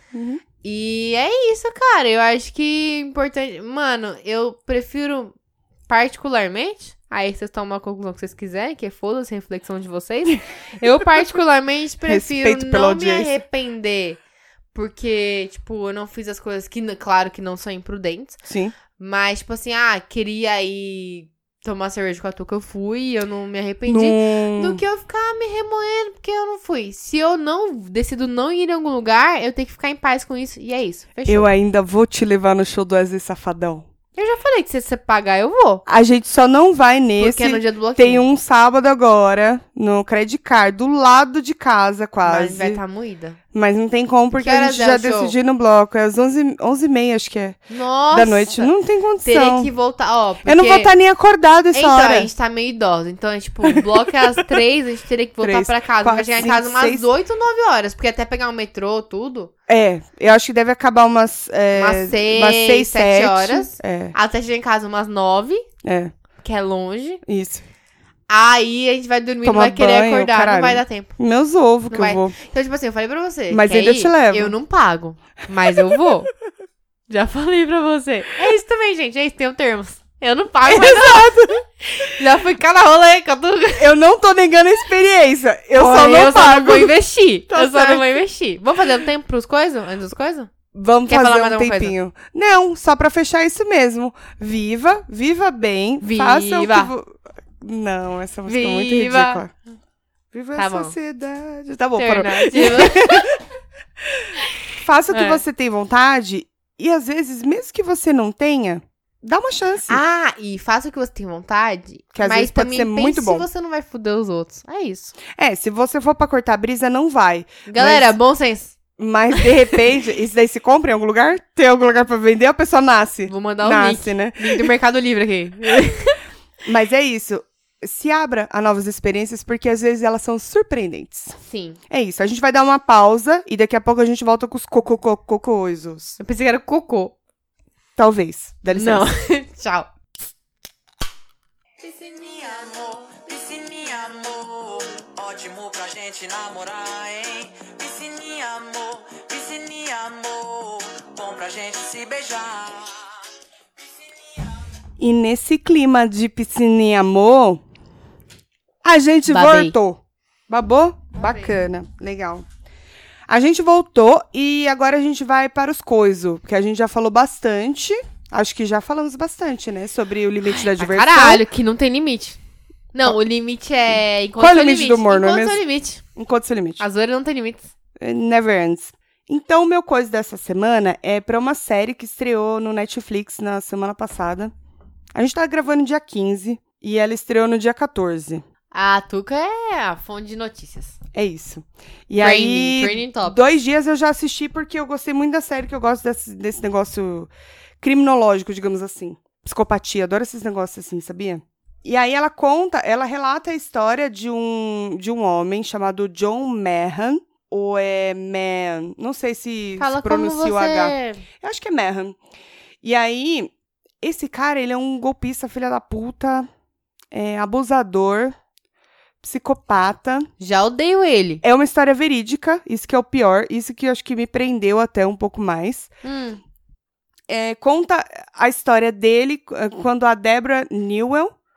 Uhum. E é isso, cara. Eu acho que é importante. Mano, eu prefiro particularmente. Aí vocês tomam a conclusão que vocês quiserem, que é foda-se a reflexão de vocês. Eu particularmente prefiro Respeito pela não me audiência. arrepender. Porque, tipo, eu não fiz as coisas que, n- claro, que não são imprudentes. Sim. Mas, tipo assim, ah, queria ir tomar cerveja com a tua que eu fui e eu não me arrependi Num- do que eu ficar me remoendo porque eu não fui. Se eu não decido não ir em algum lugar, eu tenho que ficar em paz com isso. E é isso. Fechou. Eu ainda vou te levar no show do Wesley Safadão. Eu, já falei que se você pagar, eu vou. A gente só não vai nesse. Porque é no dia do bloqueio. Tem um sábado agora, no Credit Card, do lado de casa quase. Mas Mas, vai estar tá moída. não tem como, porque Que a horas gente é já o show? decidiu no bloco. É às 11, 11 e meia, acho que é. Nossa. Da noite. Não tem Teria condição. que voltar, ó. Eu não vou porque- estar nem acordado essa Então, hora. a gente tá meio idosa. Então, é tipo, o bloco é às três, a gente teria que voltar Três, pra casa. quatro, vai chegar em cinco, casa umas seis. oito, nove horas. Porque até pegar o metrô, tudo, É, eu acho que deve acabar umas. É, Umas seis, umas seis, sete sete horas. É, até chegar em casa umas nove, é. que é longe. Isso. Aí a gente vai dormir, não Tomar vai querer banho, acordar, não caralho. vai dar tempo. Meus ovos que Vai. eu vou. Então, tipo assim, eu falei pra você. Mas quer ainda eu te ir? levo. Eu não pago, mas eu vou. Já falei pra você. É isso também, gente. É isso, tem um termos. Eu não pago, mas Exato. Já fui cada rola aí, catuca. Eu não tô negando a experiência. Eu só não eu Só não pago. vou investir. Tá eu só não certo. vou investir. Vamos fazer um tempo pros coisas? Antes dos coisas? Vamos Quer falar fazer mais um alguma tempinho. Não, só pra fechar isso mesmo. Viva, viva bem. Viva. Faça o que vo- Não, essa música é muito Viva. ridícula. Viva Tá a bom. sociedade. Tá bom, parou. Alternativa. Faça o que É. você tem vontade e às vezes, mesmo que você não tenha, dá uma chance. ah, e faça o que você tem vontade. Que às mas vezes pode também ser pense muito bom. se você não vai foder os outros. É isso. É, se você for pra cortar a brisa, não vai. Galera, bom senso. Mas de repente, isso daí se compra em algum lugar? Tem algum lugar pra vender? A pessoa nasce. Vou mandar o nasce, né? link. Link do Mercado Livre aqui. Mas é isso. Se abra a novas experiências, porque às vezes elas são surpreendentes. Sim. É isso. A gente vai dar uma pausa e daqui a pouco a gente volta com os cococococoisos. Eu pensei que era cocô. Talvez. Dá licença. Não. Tchau. Disse me amor, disse me amor. Ótimo pra gente namorar, hein? Disse me amor, disse me amor. Bom pra gente se beijar. Disse me amor. E nesse clima de piscina e amor, a gente Babei. voltou. Babou? Bacana. Legal. A gente voltou e agora a gente vai para os coisos, porque a gente já falou bastante. Acho que já falamos bastante, né? Sobre o limite da Pra diversão. Caralho, que não tem limite. Não, o limite é. Enquanto Qual é o seu limite do humor, não é Enquanto seu mesmo? limite. Enquanto seu limite. A zoeira não tem limites. eh, Never Ends. Então, o meu coisa dessa semana é pra uma série que estreou no Netflix na semana passada. A gente tá gravando dia 15 e ela estreou no dia 14. A Tuca é a fonte de notícias. É isso. E training, aí, training top. dois dias eu já assisti porque eu gostei muito da série, que eu gosto desse, desse negócio criminológico, digamos assim. Psicopatia, adoro esses negócios assim, sabia? E aí ela conta, ela relata a história de um, de um homem chamado John Mahan, ou é Man, não sei se, Fala se como pronuncia você... o H. Eu acho que é Mahan. E aí, esse cara, ele é um golpista, filha da puta, é, abusador, psicopata. Já odeio ele. É uma história verídica, isso que é o pior, isso que eu acho que me prendeu até um pouco mais. Hum, É, conta a história dele eh, quando a Deborah Newell